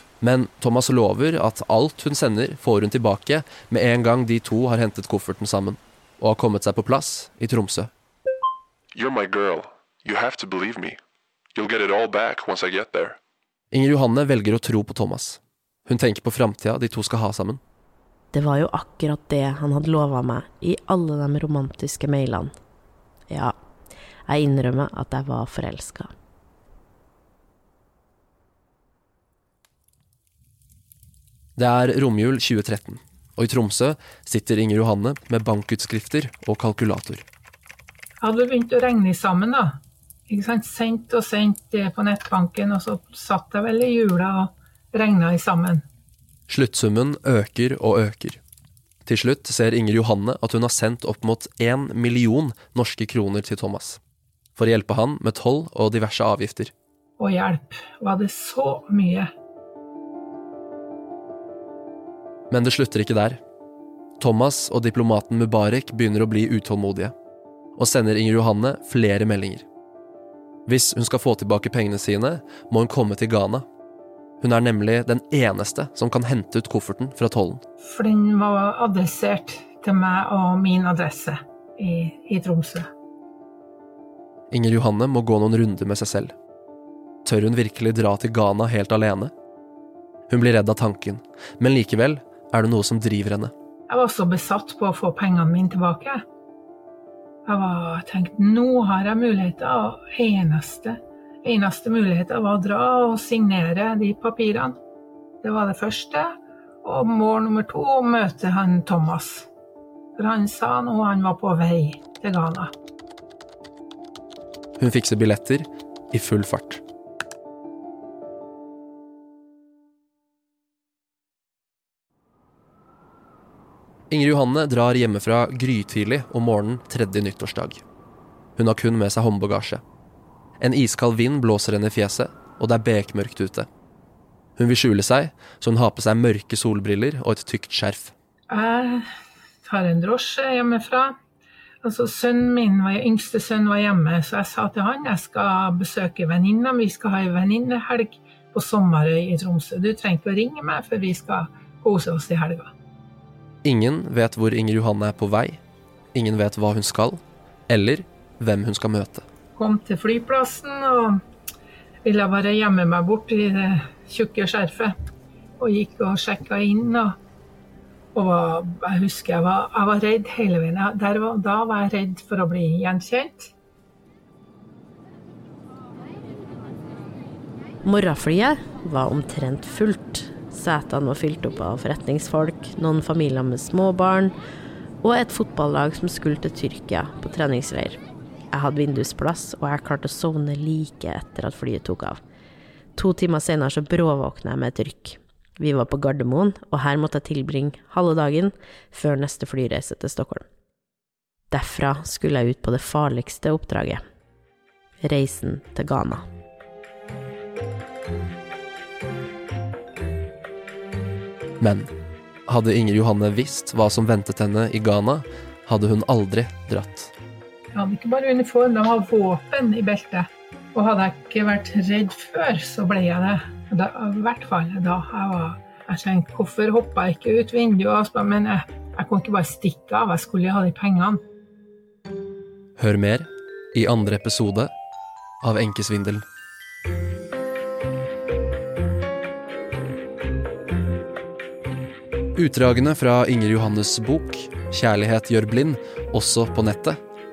Men Thomas lover at alt hun sender, får hun tilbake med en gang de to har hentet kofferten sammen og har kommet seg på plass i Tromsø. You're my girl. You have to believe me. You'll get it all back once I get there. Inger Johanne velger å tro på Thomas. Hun tenker på framtida de to skal ha sammen. Det var jo akkurat det han hadde lova meg i alle de romantiske mailene. Ja, jeg innrømmer at jeg var forelska. Det er romjul 2013, og i Tromsø sitter Inger Johanne med bankutskrifter og kalkulator. Jeg hadde begynt å regne sammen, da. Ikke sant? Sendt og sendt det på nettbanken, og så satt jeg vel i jula og regna i sammen. Sluttsummen øker og øker. Til slutt ser Inger Johanne at hun har sendt opp mot én million norske kroner til Thomas. For å hjelpe han med toll og diverse avgifter. Og hjelp, var det så mye. Men det slutter ikke der. Thomas og diplomaten Mubarek begynner å bli utålmodige, og sender Inger Johanne flere meldinger. Hvis hun skal få tilbake pengene sine, må hun komme til Ghana. Hun er nemlig den eneste som kan hente ut kofferten fra tollen. For den var adressert til meg og min adresse i, i Tromsø. Inger Johanne må gå noen runder med seg selv. Tør hun virkelig dra til Ghana helt alene? Hun blir redd av tanken, men likevel er det noe som driver henne. Jeg var så besatt på å få pengene mine tilbake. Jeg var tenkt nå har jeg muligheter, og eneste, eneste muligheten var å dra og signere de papirene. Det var det første. Og mål nummer to møte han Thomas. For han sa nå han var på vei til Ghana. Hun fikser billetter i full fart. Inger Johanne drar hjemmefra grytidlig om morgenen tredje nyttårsdag. Hun har kun med seg håndbagasje. En iskald vind blåser henne i fjeset, og det er bekmørkt ute. Hun vil skjule seg, så hun har på seg mørke solbriller og et tykt skjerf. Jeg tar en drosje hjemmefra. Altså, sønnen min, Yngste sønn var hjemme, så jeg sa til han jeg skal besøke venninna. Vi skal ha ei venninnehelg på Sommerøy i Tromsø. Du trenger ikke å ringe meg, for vi skal kose oss i helga. Ingen vet hvor Inger Johanne er på vei. Ingen vet hva hun skal, eller hvem hun skal møte. Kom til flyplassen og ville bare gjemme meg bort i det tjukke skjerfet. Og gikk og sjekka inn. og og var, jeg husker jeg var, jeg var redd hele veien. Der, da var jeg redd for å bli gjenkjent. Morgenflyet var omtrent fullt. Setene var fylt opp av forretningsfolk, noen familier med små barn, og et fotballag som skulle til Tyrkia på treningsleir. Jeg hadde vindusplass, og jeg klarte å sovne like etter at flyet tok av. To timer senere så bråvåkna jeg med et rykk. Vi var på Gardermoen, og her måtte jeg tilbringe halve dagen før neste flyreise til Stockholm. Derfra skulle jeg ut på det farligste oppdraget – reisen til Ghana. Men hadde Inger Johanne visst hva som ventet henne i Ghana, hadde hun aldri dratt. Jeg hadde ikke bare uniform, jeg hadde våpen i beltet. Og hadde jeg ikke vært redd før, så ble jeg det. Da, I hvert fall da. Jeg, var, jeg tenkte hvorfor hoppa jeg ikke ut vinduet? Men jeg, jeg kunne ikke bare stikke av, jeg skulle ha de pengene. Hør mer i andre episode av Enkesvindelen. Utdragene fra Inger Johannes bok 'Kjærlighet gjør blind', også på nettet,